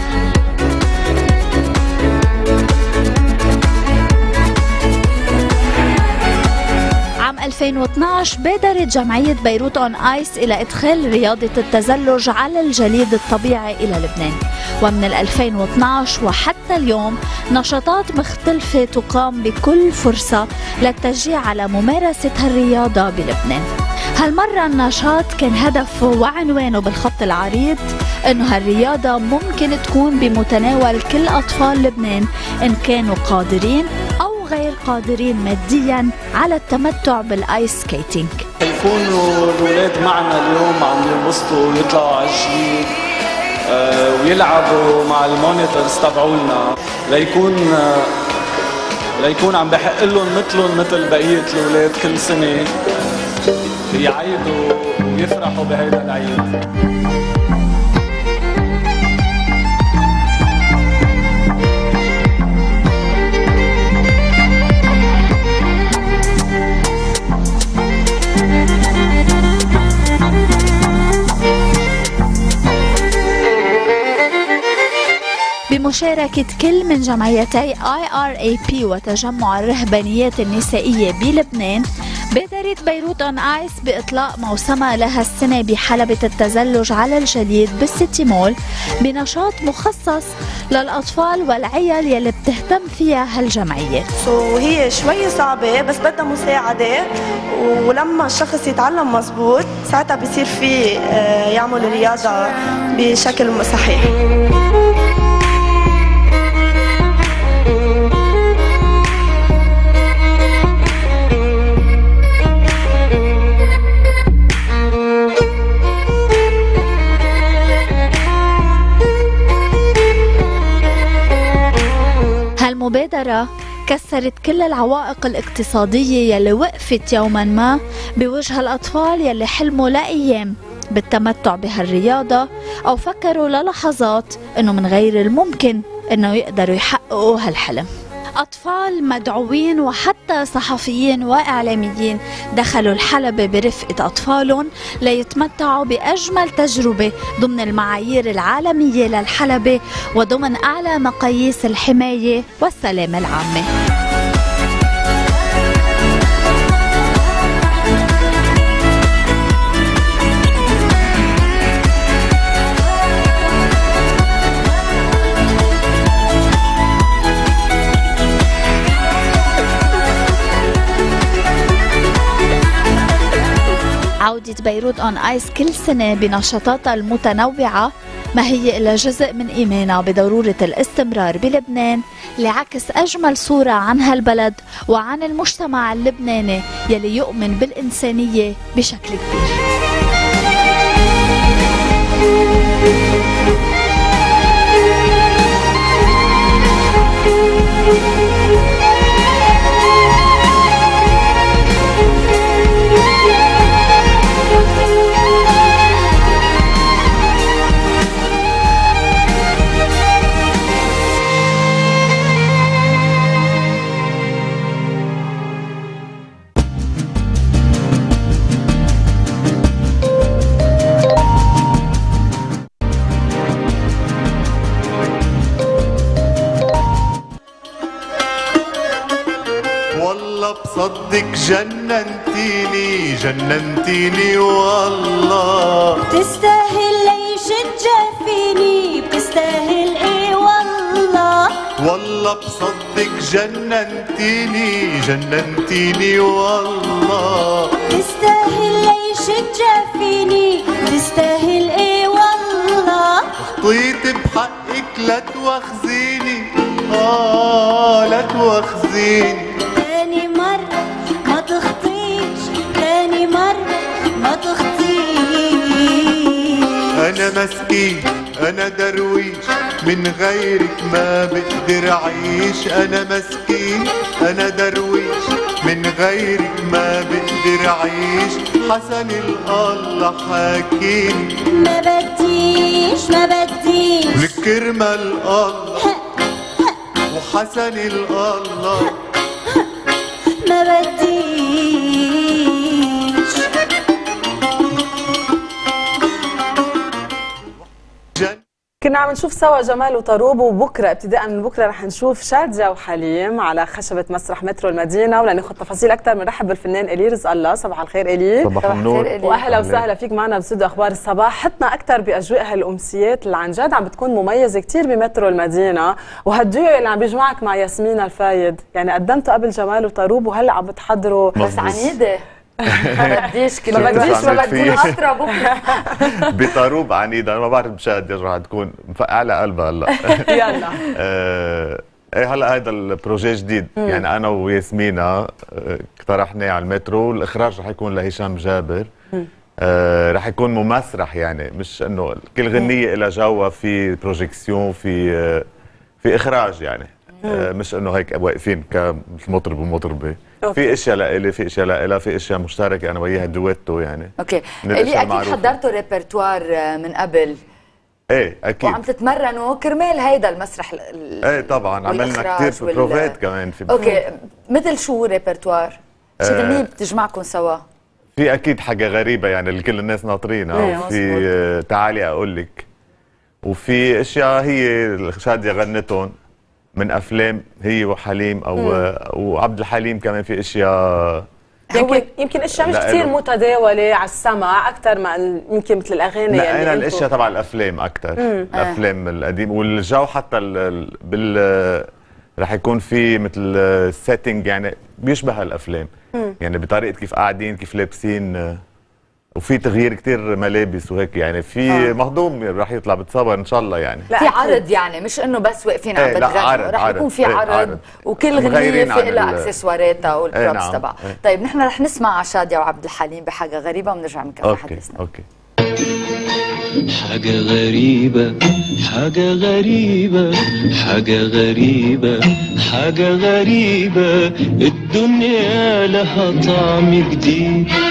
2012 بادرت جمعية بيروت أون آيس إلى إدخال رياضة التزلج على الجليد الطبيعي إلى لبنان. ومن ال 2012 وحتى اليوم نشاطات مختلفة تقام بكل فرصة للتشجيع على ممارسة هالرياضة بلبنان. هالمرة النشاط كان هدفه وعنوانه بالخط العريض إنه هالرياضة ممكن تكون بمتناول كل أطفال لبنان إن كانوا قادرين أو غير قادرين ماديا على التمتع بالآيس سكيتينج. يكونوا الاولاد معنا اليوم عم ينبسطوا ويطلعوا على الجليد آه، ويلعبوا مع المونيتورز تبعولنا. ليكون آه، ليكون عم بحق لهم مثلهم مثل بقية الاولاد كل سنة. يعيدوا ويفرحوا بهيدا العيد. بمشاركة كل من جمعيتي IRAP وتجمع الرهبانيات النسائية بلبنان. بادرت بيروت اون ايس بإطلاق موسمها لها السنة بحلبة التزلج على الجليد بالسيتي مول. بنشاط مخصص للأطفال والعيال يلي بتهتم فيها هالجمعية. وهي شوي صعبة بس بدها مساعدة. ولما الشخص يتعلم مزبوط ساعتها بصير فيه آه، يعمل رياضة بشكل صحيح. هالمبادرة كسرت كل العوائق الاقتصادية يلي وقفت يوما ما بوجه الأطفال يلي حلموا لأيام بالتمتع بهالرياضة أو فكروا للحظات أنه من غير الممكن أنه يقدروا يحققوا هالحلم. أطفال مدعوين وحتى صحفيين وإعلاميين دخلوا الحلبة برفقة أطفالهم ليتمتعوا بأجمل تجربة ضمن المعايير العالمية للحلبة وضمن أعلى مقاييس الحماية والسلامة العامة. عودة بيروت أون آيس كل سنة بنشاطاتها المتنوعة. ما هي إلا جزء من إيمانها بضرورة الاستمرار بلبنان لعكس أجمل صورة عن هالبلد وعن المجتمع اللبناني يلي يؤمن بالإنسانية بشكل كبير. بصدق جننتيني جننتيني والله. بتستاهل ليش تجفيني بتستاهل إيه والله. والله بصدق جننتيني جننتيني والله. تستاهل ليش تجفيني تستاهل إيه والله. خطيت بحقك لا تواخذيني. آه لا تواخذيني. ما تخطيش أنا مسكين أنا درويش من غيرك ما بقدر أعيش. أنا مسكين أنا درويش من غيرك ما بقدر أعيش. حسن الله حاكيني ما بديش ما بديش. والكرمة الله وحسن الله ما بديش. كنا عم نشوف سوا جمال وطروب وبكرة ابتداء من بكرة رح نشوف شادية وحليم على خشبة مسرح مترو المدينة ولناخذ تفاصيل أكثر بنرحب بالفنان إلي رزق الله. صباح الخير إلي. صباح النور. الخير إلي. وأهلا أهلا. وسهلا فيك معنا باستوديو أخبار الصباح. حطنا أكثر بأجواء هالأمسيات اللي عن جد عم بتكون مميزة كثير بمترو المدينة. وهالديو اللي عم بيجمعك مع ياسمين الفايد. يعني قدمته قبل جمال وطروب وهلأ عم بتحضروا. بس عنيدة. ما بديش كل ما بديش ما بديش. خاطرة بكره بطروب عنيدة. أنا ما بعرف مشاهد رح تكون. على قلبها هلا. يلا. آه، إيه هلا هذا البروجي جديد. مم. يعني أنا وياسمينة آه، اقترحناه على المترو. والاخراج رح يكون لهشام جابر. آه رح يكون ممسرح يعني. مش إنه كل غنية لها جوها في بروجيكسيون في آه في إخراج يعني. آه مش إنه هيك واقفين كمطرب ومطربة. أوكي. في اشياء لإلي في أشياء لإلها في أشياء مشتركة أنا وياها دويتو يعني. أوكي. إلي أكيد. حضرتوا ريpertoire آه، من قبل. إيه أكيد. وعم تتمرنوا كرمال هيدا المسرح ال- ال- إيه طبعا. عملنا كثير وال- بروفات كمان في أوكي. مثل شو ريpertoire؟ شي آه. غنية بتجمعكم سوا. في أكيد حاجة غريبة يعني اللي كل الناس ناطرينها إيه، وفي مزبوط. آه، تعالي أقول لك. وفي أشياء هي شاديه غنتهم. من أفلام هي وحليم أو مم. آه، وعبد الحليم كمان في أشياء يمكن يمكن أشياء مش كثير. متداولة على السمع أكثر ما يمكن مثل الأغاني لا يلي أنا الأشياء تبع الأفلام أكثر مم. الأفلام القديمة والجو حتى ال- ال- بال رح يكون في مثل السيتنج يعني بيشبه الأفلام مم. يعني بطريقة كيف قاعدين كيف لابسين آه، وفي تغيير كتير ملابس وهيك يعني في آه. مهضوم رح يطلع بتصور إن شاء الله يعني في عرض يعني مش إنه بس واقفين عم إيه، لا، بتغنوا عرض، رح عرض. يكون في إيه، عرض, عرض. وكل غنية مغيرين في لها اكسسواراتها والبروبس نعم. تبعها إيه. طيب نحن رح نسمع شادية وعبد الحليم بحاجة غريبة ونرجع نكمل أوكي حديثنا أوكي حاجة غريبة حاجة غريبة حاجة غريبة حاجة غريبة الدنيا لها طعم جديد